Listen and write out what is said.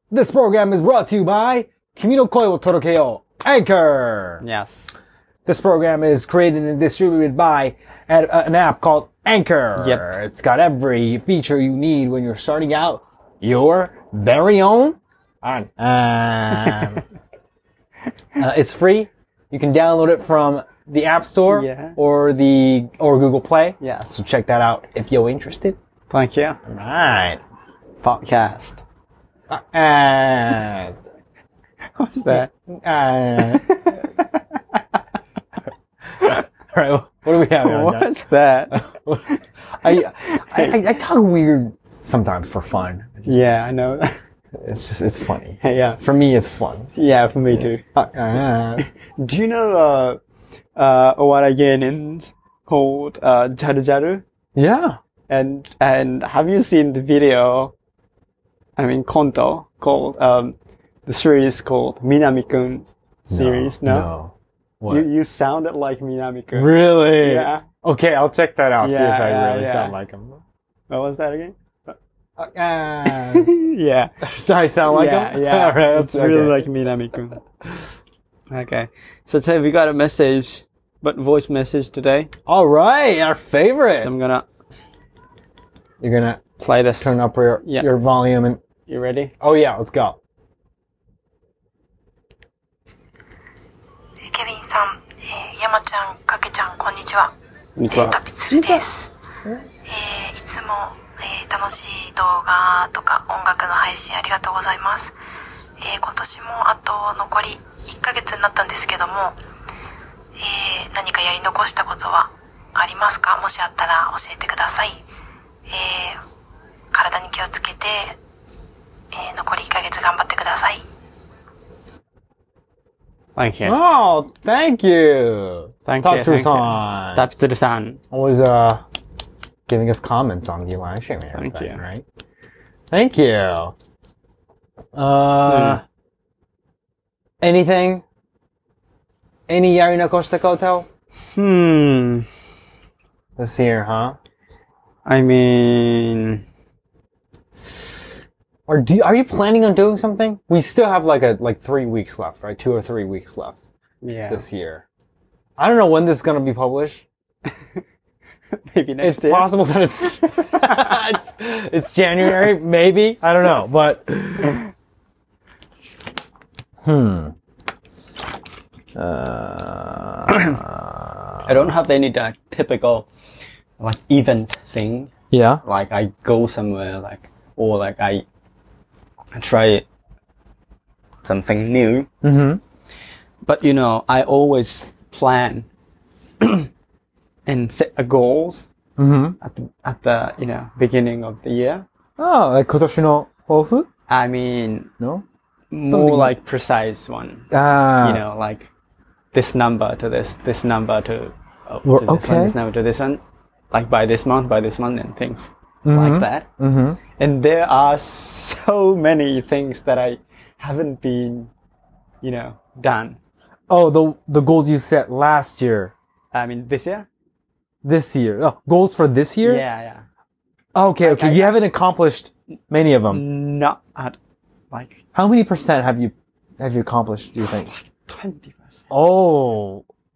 This program is brought to you by Kimi no Koi wo Torokeo Anchor. Yes. This program is created and distributed by an, uh, an app called Anchor. Yep. It's got every feature you need when you're starting out your very own. on- Um, uh, it's free. You can download it from the App Store Yeah. or the or Google Play. Yes. So check that out if you're interested. Thank you. Right. Podcast. Uh, What's that? uh. All right. What do we have? here? What's that? I, I I talk weird sometimes for fun. yeah, I know. It's just it's funny. yeah. For me, it's fun. Yeah, for me too. Uh, Do you know uh uh Owaragenin's called uh Jaru Jaru? yeah. And and have you seen the video I mean Konto called um the series called Minami Kun series, no? What? You you sounded like Minami Kun. really? Yeah. Okay, I'll check that out. see Yeah, if I yeah, really yeah. sound like him. What was that again? Uh, yeah. I sound like yeah, him. Yeah, All right, it's really like Minami-kun. okay, so today we got a message, but voice message today. All right, our favorite. So I'm gonna You're gonna play this. turn up your Yeah. your volume and You ready? oh yeah, let's go. ケビンさん、えー、山ちゃん、かけちゃん、こんにちは。えー、タ Konnichiwa. ピツルです。えー、いつも、えー、楽しい動画とか音楽の配信ありがとうございます。えー、今年もあと残り1ヶ月になったんですけども、えー、何かやり残したことはありますかもしあったら教えてください。えー、体に気をつけて、えー、残り1ヶ月頑張ってください。 Thank you. Oh, thank you. Thank you. Talk thank through you. song. Tatsuru-san. always uh giving us comments on the live stream and Thank everything, you. right? Thank you. Uh, Hmm. anything? Any Yarina Costa Koto Hmm. this year, huh? I mean, Or do you, are you planning on doing something? We still have like a like three weeks left, right? Two or three weeks left yeah. this year. I don't know when this is gonna be published. Maybe next It's year. possible that it's, it's it's January, maybe. I don't know, but hmm. I don't have any like, typical like event thing. Yeah. Like I go somewhere, like or like I I try something new. Mm-hmm. But you know, I always plan and set a goals Mm-hmm. at the, at the you know beginning of the year. Oh, like 今年の抱負? I mean, No. more Something- like precise one. Ah. You know, like this number to this, this number to, oh, to Well, this one, okay. this number to this one, like by this month, by this month, and things like that. Mm-hmm. And there are so many things that I haven't been, you know, done. Oh, the the goals you set last year, I mean, this year. this year. Oh, goals for this year? Yeah, yeah. Okay, okay. I- you haven't accomplished many of them. Not at like How many percent have you have you accomplished, do you think? 20 percent, Oh,